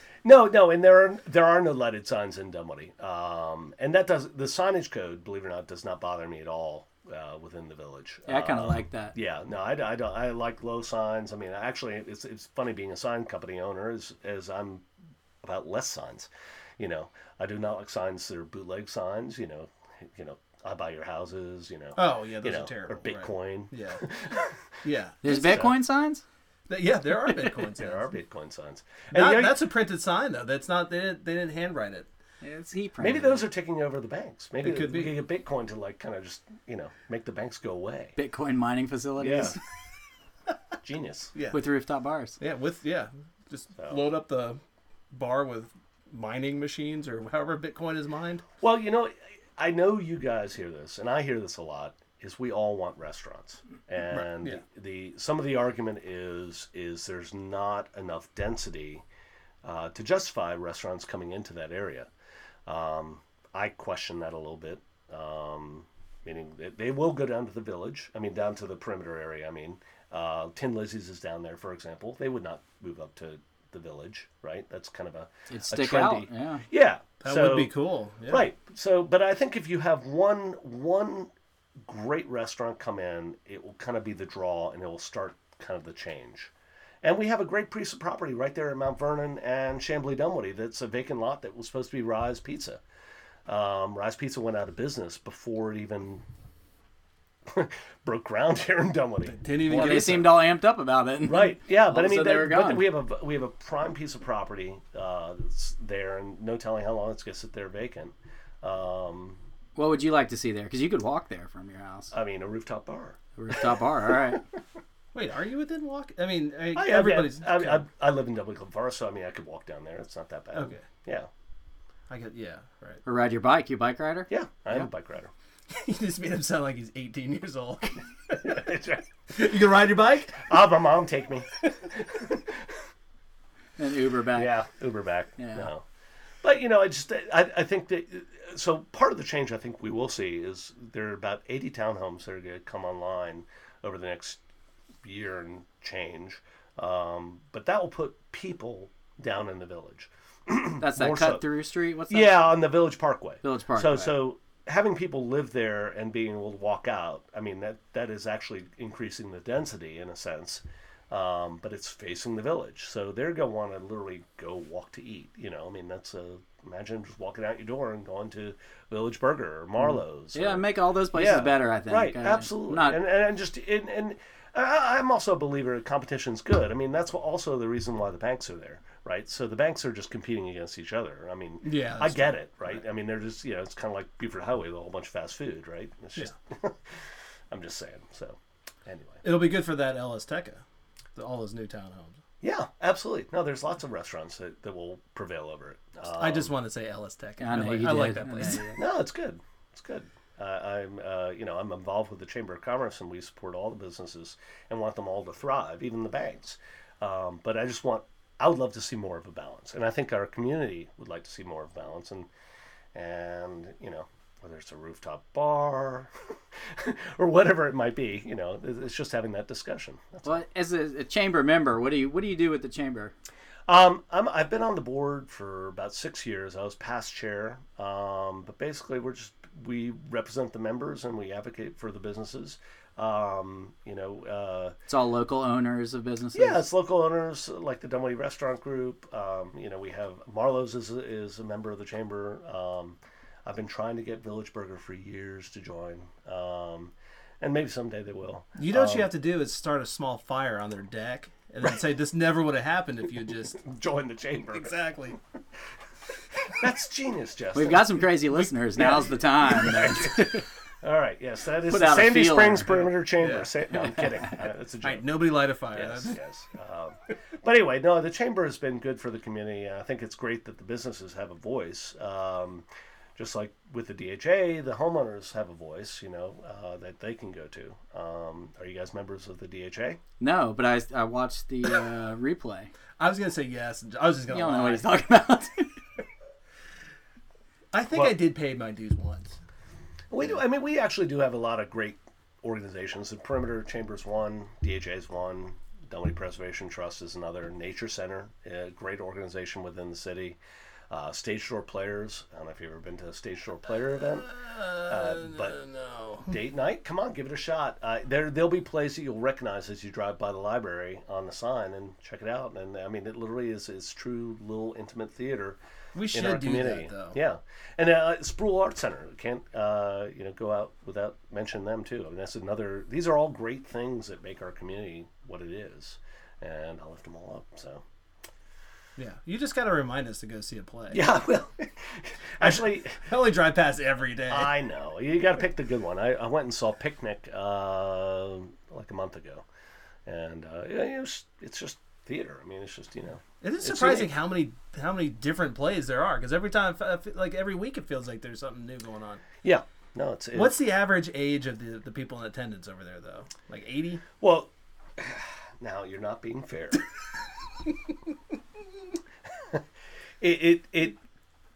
no, no, and there are there are no lighted signs in Dunwoody, um, and that does the signage code. Believe it or not, does not bother me at all uh, within the village. Yeah, I kind of Um, like that. Yeah, no, I, I don't. I like low signs. I mean, actually, it's it's funny being a sign company owner as as I'm about less signs. You know, I do not like signs that are bootleg signs. You know, you know, I buy your houses. You know, Oh yeah, those you know, are terrible. or right. Bitcoin. Yeah. Yeah. There's Bitcoin signs. Th- Yeah, there are Bitcoin signs. There are Bitcoin signs. And Not- you know, that's a printed sign though. That's not they didn't, they didn't handwrite it. It's he maybe printed those are taking over the banks. Maybe It could we be. could get Bitcoin to like kind of just you know make the banks go away. Bitcoin mining facilities Genius. Yeah. with rooftop bars. yeah, with yeah, just load up the bar with mining machines or however Bitcoin is mined. Well, you know, I know you guys hear this, and I hear this a lot. Is we all want restaurants, and yeah. the some of the argument is is there's not enough density uh, to justify restaurants coming into that area. Um, I question that a little bit, um, meaning that they will go down to the village. I mean, down to the perimeter area. I mean, uh, Tin Lizzie's is down there, for example. They would not move up to the village, right? That's kind of a It'd a stick out. trendy- Yeah. Yeah, That so- would be cool. Yeah. Right. So, but I think if you have one one great restaurant come in, it will kind of be the draw, and it will start kind of the change. And we have a great piece of property right there in Mount Vernon and Chambly Dunwoody. That's a vacant lot that was supposed to be Rise Pizza. Um, Rise Pizza went out of business before it even broke ground here in Dunwoody. Didn't even Well, get they us a- seemed all amped up about it. uh, Right. Yeah, of but I a mean, sudden they that- were but gone. we have a we have a prime piece of property uh, that's there, and no telling how long it's going to sit there vacant. Um, What would you like to see there? Because you could walk there from your house. I mean, a rooftop bar. rooftop bar. All right. Wait, are you within walk? I mean, I, I, everybody's. everybody's. I, I, I live in Double Cliff Bar, so I mean, I could walk down there. It's not that bad. Okay. Yeah. I get yeah, right. Or ride your bike. You a bike rider? Yeah. I am a bike rider. You just made him sound like he's 18 years old. That's right. you can ride your bike. Ah, my mom take me. And Uber back. Yeah. Uber back. Yeah. No. But you know, I just I, I think that so part of the change I think we will see is there are about 80 townhomes that are going to come online over the next year and change. Um, but that will put people down in the village. That's that More so. cut through street. What's that? Yeah, on the Village Parkway. Village Parkway. So so having people live there and being able to walk out, I mean that that is actually increasing the density in a sense. Um, but it's facing the village, so they're gonna want to literally go walk to eat. You know, I mean that's a imagine just walking out your door and going to Village Burger or Marlowe's. Hmm. Yeah, or, make all those places better. I think. Right, Uh, absolutely. Not And, and and just and, and I, I'm also a believer that competition's good. I mean, that's what- also the reason why the banks are there, right? So the banks are just competing against each other. I mean, Yeah, I that's get it, right? I mean, they're just you know, it's kind of like Buford Highway with a whole bunch of fast food, right? It's just, I'm just saying. So, anyway, It'll be good for that El Azteca, the- all those new townhomes. yeah, absolutely. No, there's lots of restaurants that, that will prevail over it. Uh, I just want to say El Azteca. I know like, you I like did. that I place. know you did. No, it's good. It's good. Uh, I'm, uh, you know, I'm involved with the Chamber of Commerce, and we support all the businesses and want them all to thrive, even the banks. Um, but I just want, I would love to see more of a balance, and I think our community would like to see more of a balance, and and you know, whether it's a rooftop bar or whatever it might be, you know, it- it's just having that discussion. Well, as a, a chamber member, what do you what do you do with the chamber? Um, I'm, I've been on the board for about six years. I was past chair, um, but basically we're just we represent the members and we advocate for the businesses. Um, you know, uh, It's all local owners of businesses. yeah, it's local owners like the Dunwoody Restaurant Group. Um, you know, we have Marlowe's is, is a member of the chamber. Um, I've been trying to get Village Burger for years to join, um, and maybe someday they will. You know what you have to do is start a small fire on their deck and then say this never would have happened if you just Join the chamber. exactly. That's genius, Justin. We've got some crazy listeners. Now's the time. All right. Yes, that is Put the out a Sandy feeler. Springs perimeter chamber. Sa- no, I'm kidding. Uh, That's a joke. All right, nobody light a fire. Yes, That's- yes. Um, but anyway, no, the chamber has been good for the community. and I think it's great that the businesses have a voice. Um, just like with the DHA, the homeowners have a voice, you know, uh, that they can go to. Um, are you guys members of the DHA? no, but I, I watched the uh, replay. I was gonna say yes. and I was just You gonna. don't know Lie. what he's talking about. I think Well- I did pay my dues once. We do. I mean, we actually do have a lot of great organizations. The Perimeter Chamber's one, DHA's one, Dunwoody Preservation Trust is another, Nature Center, a great organization within the city. Uh, Stage Door Players, I don't know if you've ever been to a Stage Door Player event, uh, but No. date night. Come on, give it a shot. Uh, there, there'll be plays that you'll recognize as you drive by the library on the sign and check it out. And I mean, it literally is is true little intimate theater We in our should do community. that though. Yeah, and uh, Sproul Art Center can't uh, you know go out without mentioning them too. I mean, that's another. These are all great things that make our community what it is, and I lift them all up. So. Yeah. You just gotta remind us to go see a play. Yeah, well, actually, I only drive past every day. I know. You got to pick the good one. I, I went and saw Picnic uh, like a month ago, and uh, yeah, it was, it's just theater. I mean, it's just you know. it is it's surprising unique. how many how many different plays there are because every time I fe- like every week it feels like there's something new going on. Yeah, no, it's, it's What's the average age of the, the people in attendance over there though? Like eighty? well. Now you're not being fair. it it it